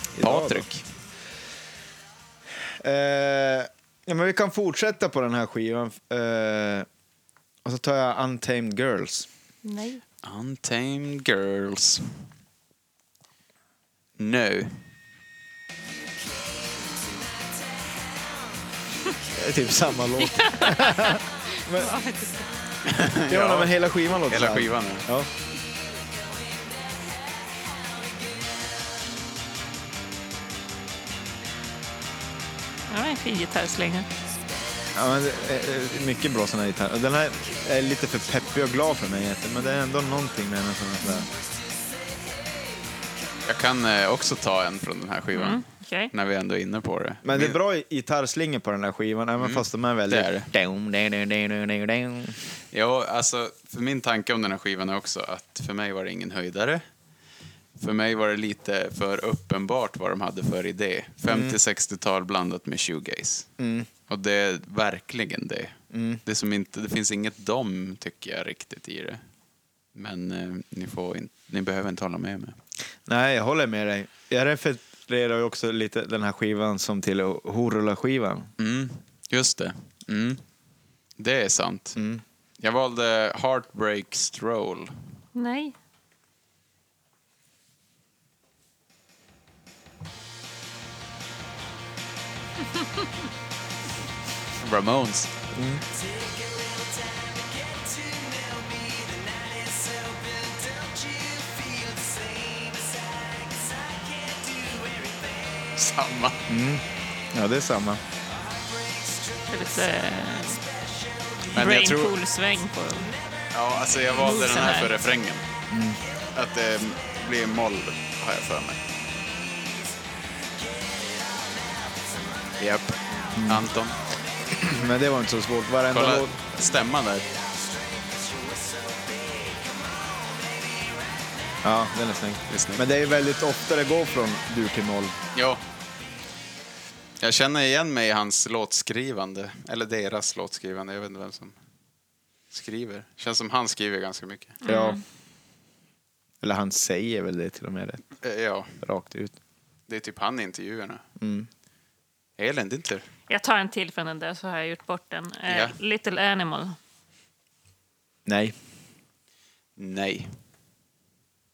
Idag då. Patrik. Eh, ja, men vi kan fortsätta på den här skivan. Eh, och så tar jag Untamed Girls. Nej. Untamed Girls. No. Det är typ samma låt. men, ja, men hela skivan låter Hela så här. skivan, ja. Ja. Det var en fin gitarrslinga. Ja, men, det är- det är mycket bra såna här gitarrer. Den här är lite för peppig och glad för mig egentligen, men det är ändå någonting med den som är sådär. Jag kan eh, också ta en från den här skivan. Mm, Okej. När vi ändå är inne på det. Men det är bra gitarrslingor på den här skivan, även fast de är väldigt... Mm. Det är det. Ja, alltså för min tanke om den här skivan är också att för mig var det ingen höjdare. För mig var det lite för uppenbart vad de hade för idé. 50-60-tal blandat med shoegaze. Och det är verkligen det. Det, är som inte, det finns inget dom tycker jag riktigt i det. Men eh, ni, får in, ni behöver inte hålla med mig. Nej, jag håller med dig. Jag refererar ju också lite den här skivan som till Horula-skivan. Mm, just det. Mm. Det är sant. Jag valde Heartbreak Stroll. Nej. Ramones. samma. Ja, det är samma. För lite Men jag tror, brainpool-sväng på... ja, alltså jag valde den Så här här. för refrängen. Att det blir moll, har jag för mig. Japp. Anton, Men det var inte så svårt. Varenda kolla låt. stämman där. Ja, den är snygg. Det är snyggt. Men det är ju väldigt ofta det går från dur till moll. Ja. Jag känner igen mig i hans låtskrivande. Eller deras låtskrivande. Jag vet inte vem som skriver. Känns som han skriver ganska mycket. Ja. Eller han säger väl det till och med rätt Eh, Ja, rakt ut. det är typ han i intervjuerna. Mm. Elin, din tur. Jag tar en till från den där så har jag gjort bort den. Eh, Ja. Little Animal. Nej. Nej.